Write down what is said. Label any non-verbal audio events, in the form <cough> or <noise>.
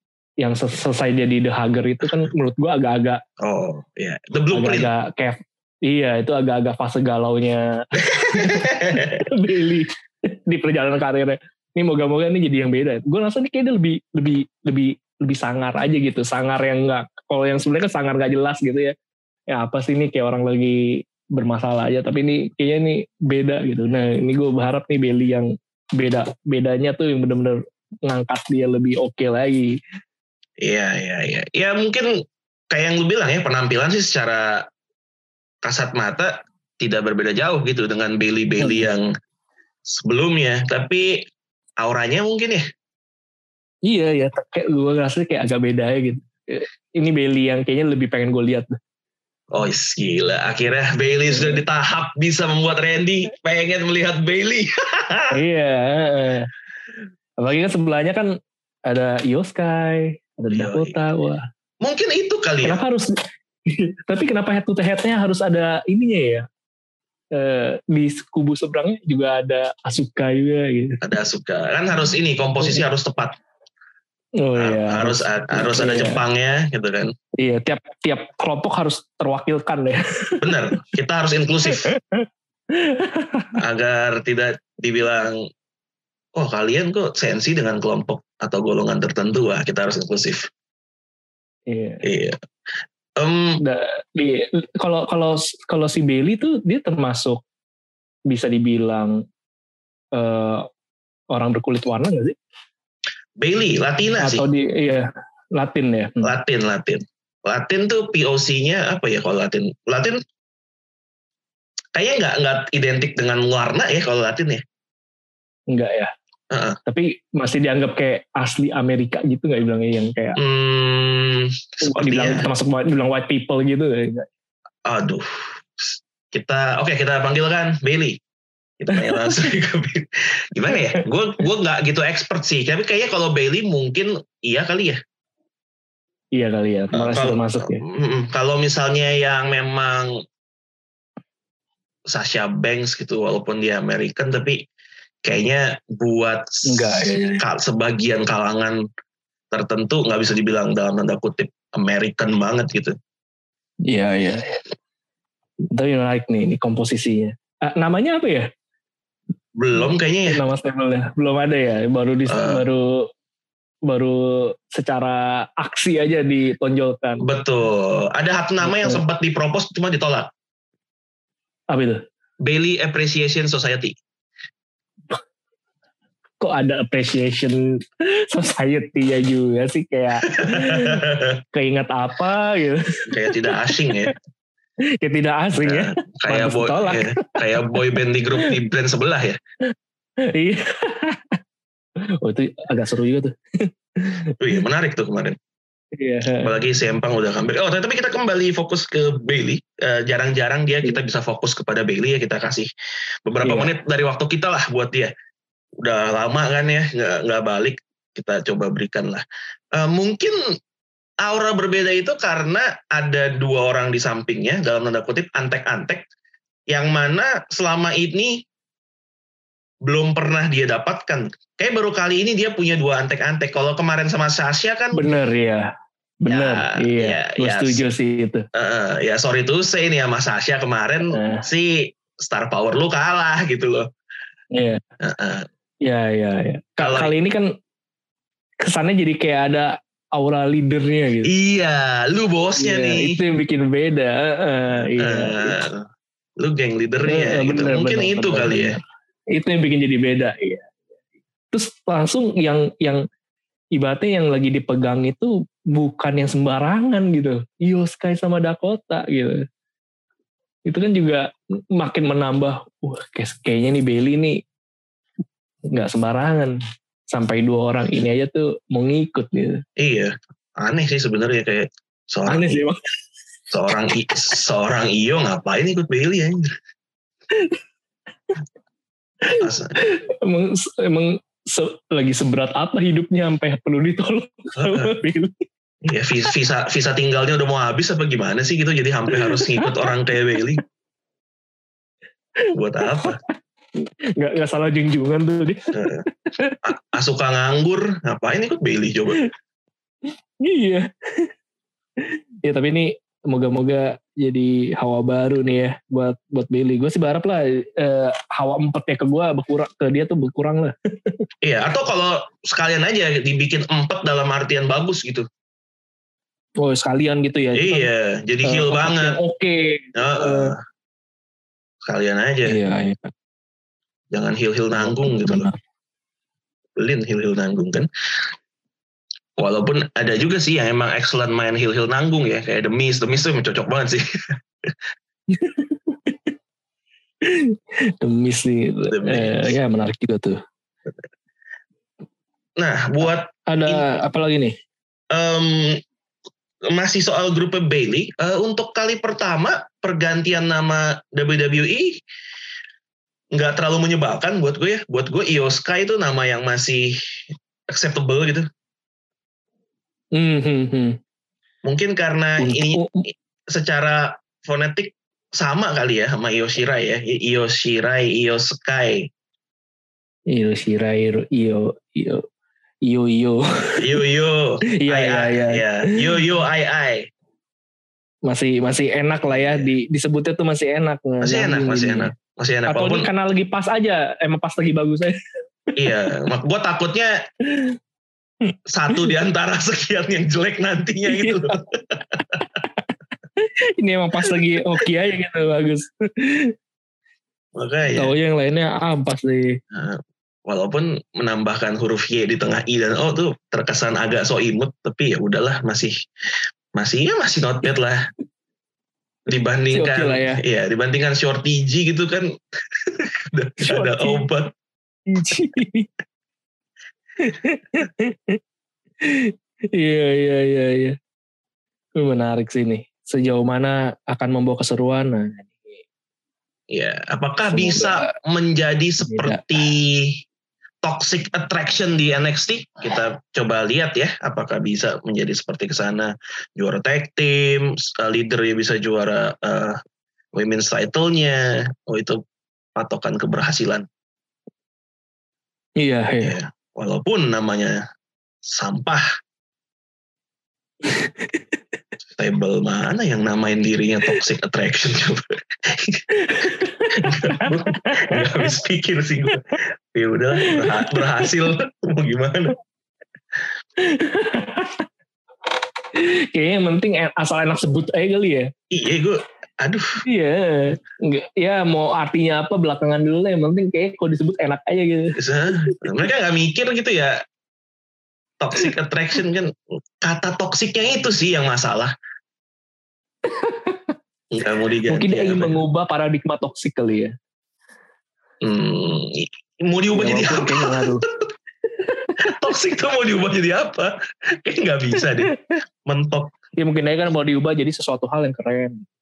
yang sel- selesai jadi The Hugger itu kan menurut gue agak-agak oh ya the blueprint agak-agak kayak iya itu agak-agak fase galaunya Bailey di perjalanan karirnya ini moga-moga ini jadi yang beda gue rasa ini kayaknya dia lebih lebih lebih lebih sangar aja gitu sangar yang enggak kalau yang sebenarnya kan sangar gak jelas gitu ya ya apa sih ini kayak orang lagi bermasalah aja tapi ini kayaknya ini beda gitu nah ini gue berharap nih Bailey yang beda bedanya tuh yang bener-bener ngangkat dia lebih oke lagi Iya, iya, iya. Ya mungkin kayak yang lu bilang ya penampilan sih secara kasat mata tidak berbeda jauh gitu dengan Bailey Bailey Hmm. yang sebelumnya, tapi auranya mungkin ya. Iya ya, te- kayak gue ngerasa kayak agak beda ya gitu. Eh, Ini Bailey yang kayaknya lebih pengen gue lihat. Oh is, gila, akhirnya Bailey sudah Hmm. di tahap bisa membuat Randy pengen melihat Bailey. <laughs> iya. heeh. Apalagi kan sebelahnya kan ada Io Sky, ada Yoi. Dakota. Wah, Mungkin itu kali ya. kenapa harus? <laughs> tapi kenapa head to headnya harus ada ininya ya? Eh, di kubu seberangnya juga ada Asuka juga gitu. Ada suka kan harus ini komposisi Hmm. harus tepat, Oh iya. harus harus ada Iya. Jepangnya gitu kan. Iya, tiap tiap kelompok harus terwakilkan ya. <laughs> Benar, kita harus inklusif agar tidak dibilang, oh kalian kok sensi dengan kelompok atau golongan tertentu ah kita harus inklusif. Iya. Iya. Em, Da- di Iya, kalau kalau kalau si Bailey tuh dia termasuk bisa dibilang eh, orang berkulit warna nggak sih? Bailey Latina sih, Atau di iya Latin ya? Hmm. Latin Latin. Latin tuh POC-nya apa ya kalau Latin? Latin kayaknya nggak nggak identik dengan warna ya kalau Latin ya. Enggak ya. Heeh. Tapi masih dianggap kayak asli Amerika gitu nggak dibilangnya yang kayak Hmm, dibilang sepertinya. termasuk white, dibilang white people gitu. nggak? Aduh. Kita oke kita panggilkan Bailey. Kita tanya langsung ke Bailey. Gimana ya? Gue gue nggak gitu expert sih. Tapi kayaknya kalau Bailey mungkin iya kali ya. Iya kali ya. Terima kasih Kalau- termasuk ya. Mm-mm. Kalau misalnya yang memang Sasha Banks gitu, walaupun dia American, tapi kayaknya buat s- Nggak, iya, ka- sebagian kalangan tertentu nggak bisa dibilang dalam tanda kutip American banget gitu. Iya iya. Tapi menarik nih ini komposisinya. Ah, namanya apa ya? Belum kayaknya ya. nama stable belum ada ya baru di Eh. baru baru secara aksi aja ditonjolkan Betul. Ada satu nama yang Betul. sempat dipropos cuma ditolak. apa itu Bailey Appreciation <laughs> Society. kok ada appreciation <laughs> society ya juga sih kayak keinget apa gitu <laughs> kayak tidak asing ya. kayak tidak asing <laughs> ya Kayak Pantas boy, ditolak. ya, kayak boy band di grup di brand sebelah ya. iya oh itu agak seru juga tuh Wih, menarik tuh kemarin. iya Apalagi Sempang udah comeback. Oh, tapi kita kembali fokus ke Bailey. Eh, Jarang-jarang dia kita bisa fokus kepada Bailey ya kita kasih Iya. beberapa menit dari waktu kita lah buat dia. Udah lama kan ya nggak nggak balik. Kita coba berikan lah. Eh, mungkin aura berbeda itu karena ada dua orang di sampingnya dalam tanda kutip antek-antek yang mana selama ini belum pernah dia dapatkan. Kayak baru kali ini dia punya dua antek-antek. Kalau kemarin sama Sasha kan bener ya bener Ya, iya ya, gue ya. setuju sih itu Eh, ya sorry tuh saya ini ya Mas Sasha kemarin Eh. si star power lu kalah gitu loh. iya Eh, eh. Ya, ya, ya. Ka- Kalau- kali ini kan kesannya jadi kayak ada aura leadernya gitu. Iya, lu bosnya Iya, nih. Itu yang bikin beda. Heeh, iya. Eh, lu geng Iya, leadernya gitu. bener, Mungkin bener, itu bener, kali ya. bener. Itu yang bikin jadi beda, iya. Terus langsung yang yang ibaratnya yang lagi dipegang itu bukan yang sembarangan gitu. Io Sky sama Dakota gitu. Itu kan juga makin menambah, wah kayak- kayaknya nih Bailey nih nggak sembarangan sampai dua orang ini aja tuh mau ngikut gitu Iya, aneh sih sebenarnya kayak seorang aneh sih emang seorang I- seorang Iyo ngapain ikut <laughs> Bailey anjir. As- emang, emang se- lagi seberat apa hidupnya sampai perlu ditolong sama Billy Iya, vi- visa visa tinggalnya udah mau habis apa gimana sih gitu jadi hampir harus ngikut orang kayak Bailey. Buat apa? <laughs> nggak nggak salah junjungan tuh dia Eh, A- Asuka nganggur, ngapain ikut Bailey coba? iya <laughs> ya tapi ini moga-moga jadi hawa baru nih ya buat buat Billy gue sih berharap lah eh, hawa empetnya ke gue berkurang ke dia tuh berkurang lah Iya, atau kalau sekalian aja dibikin empat dalam artian bagus gitu. oh sekalian gitu ya Cuman, Iya, jadi eh, heal tempat banget. yang oke Heeh. Sekalian aja, iya iya jangan heal-heal nanggung gitu loh. benar. Lin Hill Hill nanggung kan. Walaupun ada juga sih yang emang excellent main Hill Hill nanggung ya kayak The Mist, The Mist tuh emang cocok banget sih demi sih The eh, Mist. ya menarik juga tuh Nah buat ada apa lagi nih em, masih soal grupnya Bailey, eh, untuk kali pertama pergantian nama WWE nggak terlalu menyebalkan buat gue ya. Buat gue Io Sky itu nama yang masih acceptable gitu. Hmm, hmm, hmm. Mungkin karena Nah, ini Untuk- secara fonetik sama kali ya sama Io Shirai ya. I- Io Shirai, Io Sky. Iyo Shirai, Iro- Iyo, Iyo, Iyo, <laughs> Iyo, Yo yo, iya iya iya, iya. Yo yo, ai ai. masih masih enak lah ya di, disebutnya tuh masih enak, Iya. Nah, Masih enak, Nyambung masih jadinya. enak, masih enak. Atau Walaupun ini karena lagi pas aja, emang pas lagi bagus aja. iya, mak gue takutnya satu di antara sekian yang jelek nantinya Iya. gitu. loh. <laughs> Ini emang pas lagi oke aja gitu bagus. Makanya, Iya. ya, Tahu yang lainnya ampas deh. <laughs> walaupun menambahkan huruf y di tengah i dan o tuh terkesan agak so imut, tapi ya udahlah masih masih ya masih not bad lah Masih oke dibandingkan lah ya. iya dibandingkan shorty G gitu kan <laughs> udah nggak ada Shorty. obat Iya iya iya iya. Ini Menarik sih nih. Sejauh mana akan membawa keseruan? Nah, Ya, apakah Semoga bisa menjadi seperti toxic attraction di NXT? Kita coba lihat ya, apakah bisa menjadi seperti ke sana juara tag team, s- uh, leadernya bisa juara uh, women's title-nya. Oh, itu patokan keberhasilan. iya iya. Ya, walaupun namanya sampah. Stable mana yang namain dirinya toxic attraction coba? Gak habis pikir sih gue. Ya udah berha- berhasil mau gimana? Kayaknya yang penting en- asal enak sebut aja kali ya. Iya gue, aduh Iya. Nggak, ya mau artinya apa belakangan dulu lah. Yang penting kayak kalau disebut enak aja gitu. bisa. mereka nggak mikir gitu ya. Toxic attraction kan kata toksiknya itu sih yang masalah. Nggak mau diganti. ya Mungkin dia ingin apa. mengubah paradigma toksik kali ya. Hmm, mau diubah jadi Walaupun apa? iya. Ya kayaknya ngaruh. <laughs> Toxic tuh mau diubah jadi apa? Kayaknya nggak bisa deh. Mentok. Ya mungkin aja kan mau diubah jadi sesuatu hal yang keren.